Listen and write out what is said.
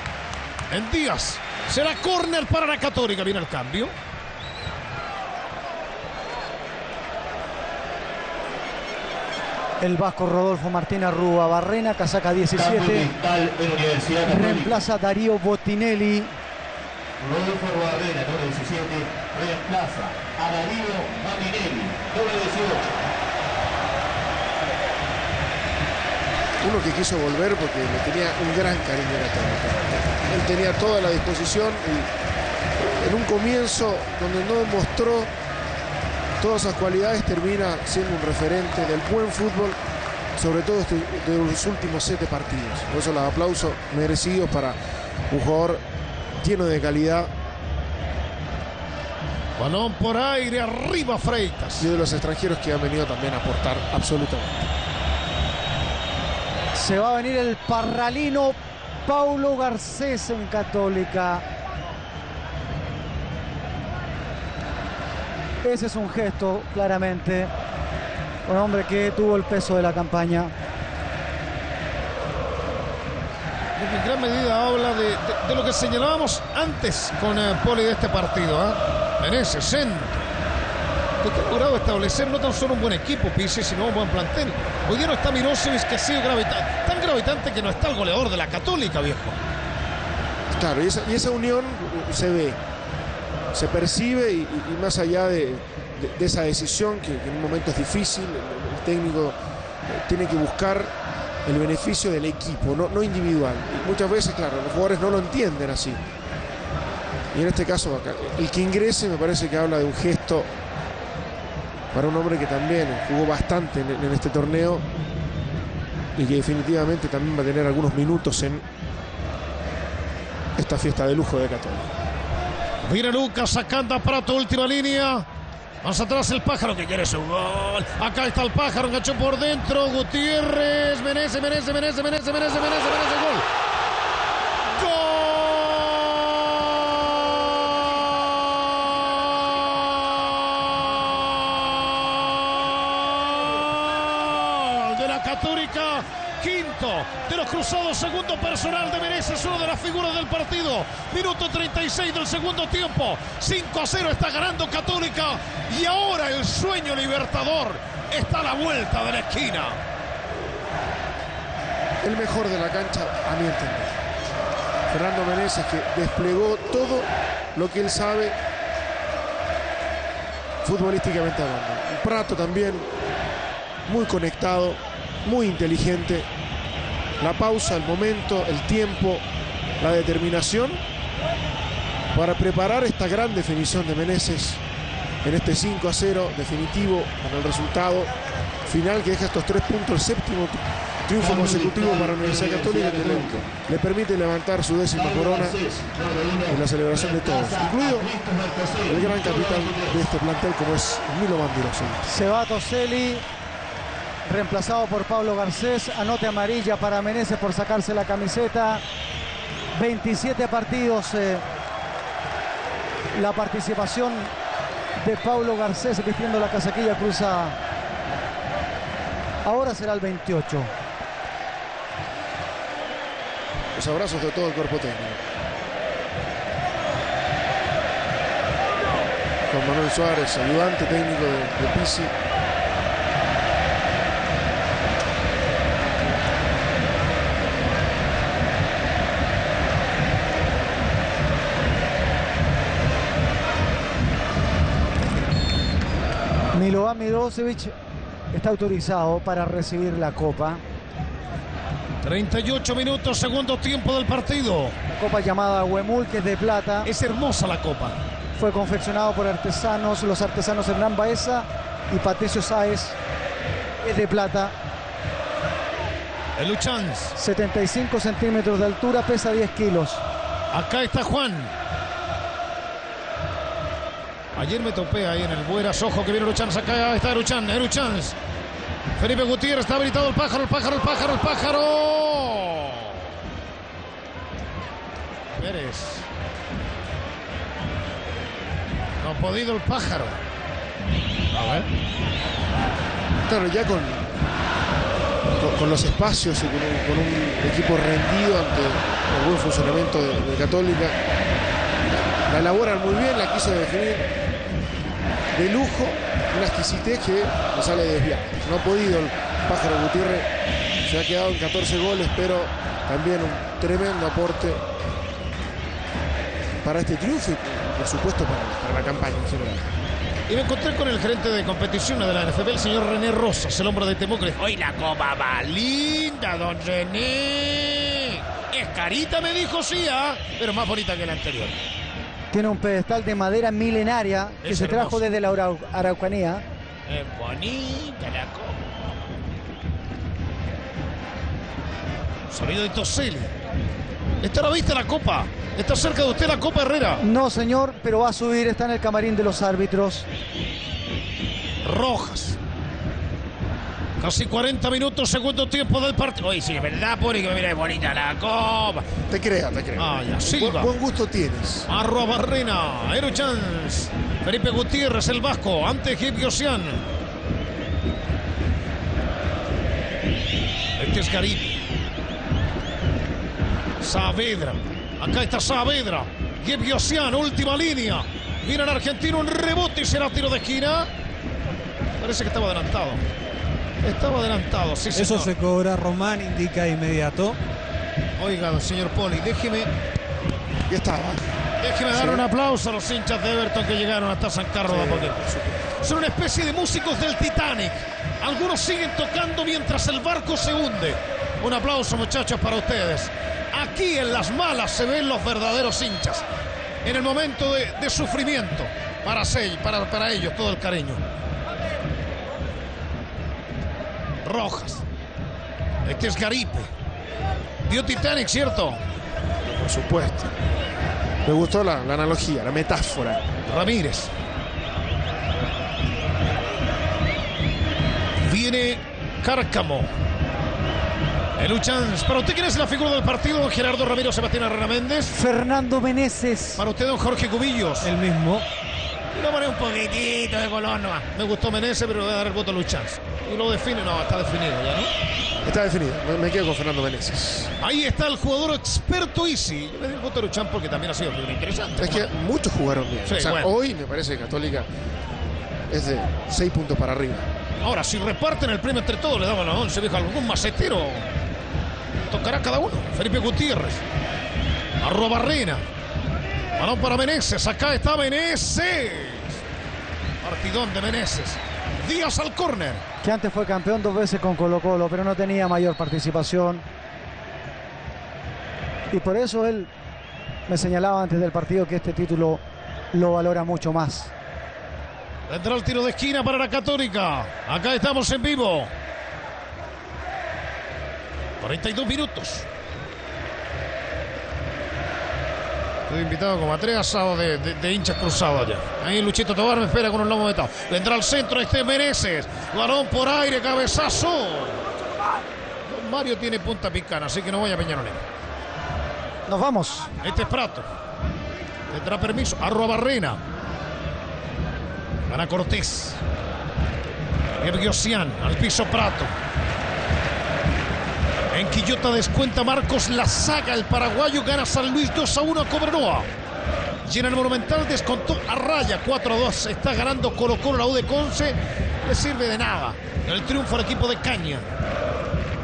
En Díaz. Será córner para la Católica. Viene el cambio. El vasco Rodolfo Martina Rúa Barrena, casaca 17. Reemplaza a Darío Botinelli. Rodolfo Barrena, número 17, reemplaza a Darío Botinelli, número 18. Uno que quiso volver porque le tenía un gran cariño a la. Él tenía toda la disposición y en un comienzo donde no demostró todas esas cualidades termina siendo un referente del buen fútbol, sobre todo este- de los últimos siete partidos. Por eso los aplausos merecidos para un jugador lleno de calidad Balón por aire, arriba Freitas. y de los extranjeros que han venido también a aportar absolutamente. Se va a venir el parralino Paulo Garcés en Católica. Ese es un gesto, claramente. Un hombre que tuvo el peso de la campaña. En gran medida habla de, de- de lo que señalábamos antes con el poli de este partido. ¿ah? En ese centro. Que ha logrado establecer no tan solo un buen equipo, Pise, sino un buen plantel. Hoy día no está Mirosevic, que ha sido gravitante, tan gravitante que no está el goleador de la Católica, viejo. Claro, y esa, y esa unión se ve, se percibe y, más allá de, esa decisión que, en un momento es difícil, el, técnico eh, tiene que buscar el beneficio del equipo, no, no individual. Y muchas veces, claro, los jugadores no lo entienden así. Y en este caso, el que ingrese me parece que habla de un gesto para un hombre que también jugó bastante en este torneo y que definitivamente también va a tener algunos minutos en esta fiesta de lujo de Católica. Viene Lucas sacando a Prato, última línea. Más atrás el pájaro que quiere su gol. Acá está el pájaro, enganchó por dentro. Gutiérrez, merece, merece, merece, merece, merece, merece, merece, gol. Gol De los cruzados, segundo personal de Meneses, uno de las figuras del partido. Minuto 36 del segundo tiempo. 5 a 0 está ganando Católica. Y ahora el sueño libertador está a la vuelta de la esquina. El mejor de la cancha, a mi entender. Fernando Meneses que desplegó todo lo que él sabe futbolísticamente hablando. Prato también muy conectado, muy inteligente. La pausa, el momento, el tiempo, la determinación para preparar esta gran definición de Meneses en este 5 a 0 definitivo con el resultado final que deja estos tres puntos, el séptimo triunfo consecutivo para la Universidad Católica que le, le permite levantar su décima corona en la celebración de todos, incluido el gran capitán de este plantel como es Milo Bandiroso. Se va Toselli, reemplazado por Pablo Garcés. Anote amarilla para Meneses por sacarse la camiseta. 27 partidos. eh, la participación de Pablo Garcés vistiendo la casaquilla cruza. Ahora será el 28. Los abrazos de todo el cuerpo técnico. Juan Manuel Suárez, ayudante técnico de, de. Milosevic está autorizado para recibir la copa. 38 minutos, segundo tiempo del partido. La copa llamada Huemul, que es de plata. Es hermosa la copa. Fue confeccionado por artesanos, los artesanos Hernán Baeza y Patricio Sáez. Es de plata. El Luchans. 75 centímetros de altura, pesa 10 kilos. Acá está Juan. Ayer me topé ahí en el Bueras. Ojo que viene Luchans. Acá está Eruchan. Eruchans. Felipe Gutiérrez está habilitado el pájaro, el pájaro, el pájaro, el pájaro. Pérez. No ha podido el pájaro. A ver. Claro, ya con, con, los espacios y con un, con un equipo rendido ante el buen funcionamiento de, de Católica. La elaboran muy bien, la quiso definir de lujo, una exquisitez que no sale desviar. No ha podido el pájaro Gutiérrez, se ha quedado en 14 goles, pero también un tremendo aporte para este triunfo y por supuesto para, la campaña en general. Y me encontré con el gerente de competiciones de la NFB, el señor René Rosas, el hombre de Temuco. Hoy la copa va linda, don René. Es carita, me dijo, sí, ah, pero más bonita que la anterior. Tiene un pedestal de madera milenaria que se trajo desde la Arau- Araucanía. Es bonita la copa. Sonido de Toselli. ¿Está a la vista la copa? ¿Está cerca de usted la copa Herrera? No, señor, pero va a subir, está en el camarín de los árbitros. Rojas. Casi 40 minutos, segundo tiempo del partido. Oye, sí, es verdad, Puri, que me mira, es bonita la copa. Te crea, te crea. Ah, ya, Silva. buen gusto tienes. Arroa Barrena, Eruchans, Felipe Gutiérrez, el Vasco, ante Gip Ocean. Este es Garibi. Saavedra. Acá está Saavedra. Gip Ocean, última línea. Viene el argentino, un rebote y será tiro de esquina. Parece que estaba adelantado. Estaba adelantado, sí, señor. Eso se cobra, Román indica inmediato. Oiga, señor Poli, déjeme. Ya estaba. Déjeme dar Sí. un aplauso a los hinchas de Everton que llegaron hasta San Carlos de Apoquindo. Son una especie de músicos del Titanic. Algunos siguen tocando mientras el barco se hunde. Un aplauso, muchachos, para ustedes. Aquí en las malas se ven los verdaderos hinchas. En el momento de, de sufrimiento. Para, para, para ellos, todo el cariño. Rojas. Este es Garipe. Vio Titanic, ¿cierto? Por supuesto. Me gustó la, la analogía, la metáfora. Ramírez. Viene Cárcamo. El Uchans. Para usted, ¿quién es la figura del partido? Don Gerardo Ramiro Sebastián Herrera Méndez. Fernando Meneses. Para usted, don Jorge Cubillos. El mismo. Y lo poné un poquitito de color nomás. Me gustó Meneses, pero le voy a dar el voto a Luchans. Y lo define, no, está definido ya, ¿no? Está definido. Me, me quedo con Fernando Meneses. Ahí está el jugador experto Easy. Yo le di el voto a Luchans porque también ha sido muy interesante. Es que muchos jugaron bien. Sí, o sea, bueno. hoy me parece que Católica es de 6 puntos para arriba. Ahora, si reparten el premio entre todos, le damos los 11, viejo. Algún macetero tocará cada uno. Felipe Gutiérrez. Arroba Barrena. Balón para Meneses. Acá está Meneses. Partidón de Meneses. Díaz al córner. que antes fue campeón dos veces con Colo Colo, pero no tenía mayor participación. Y por eso él me señalaba antes del partido que este título lo valora mucho más. Vendrá el tiro de esquina para la Católica. Acá estamos en vivo. 42 minutos. Invitado como a tres asados de, de- de hinchas cruzados allá. Ahí Luchito Tobar me espera con un lomo metado. Vendrá al centro este Meneses. Balón por aire, cabezazo. Don Mario tiene punta picana, así que no vaya a Peñarolén. Nos vamos. Este es Prato. Tendrá permiso. Arroa Barrena. Gana Cortés. Ergue Ocian, al piso Prato. En Quillota descuenta Marcos la saga. El paraguayo gana San Luis 2 a 1 a Cobreloa. Y el Monumental descontó a Raya 4 a 2. Está ganando Colo Colo la U de Conce. Le sirve de nada. El triunfo al equipo de Caña.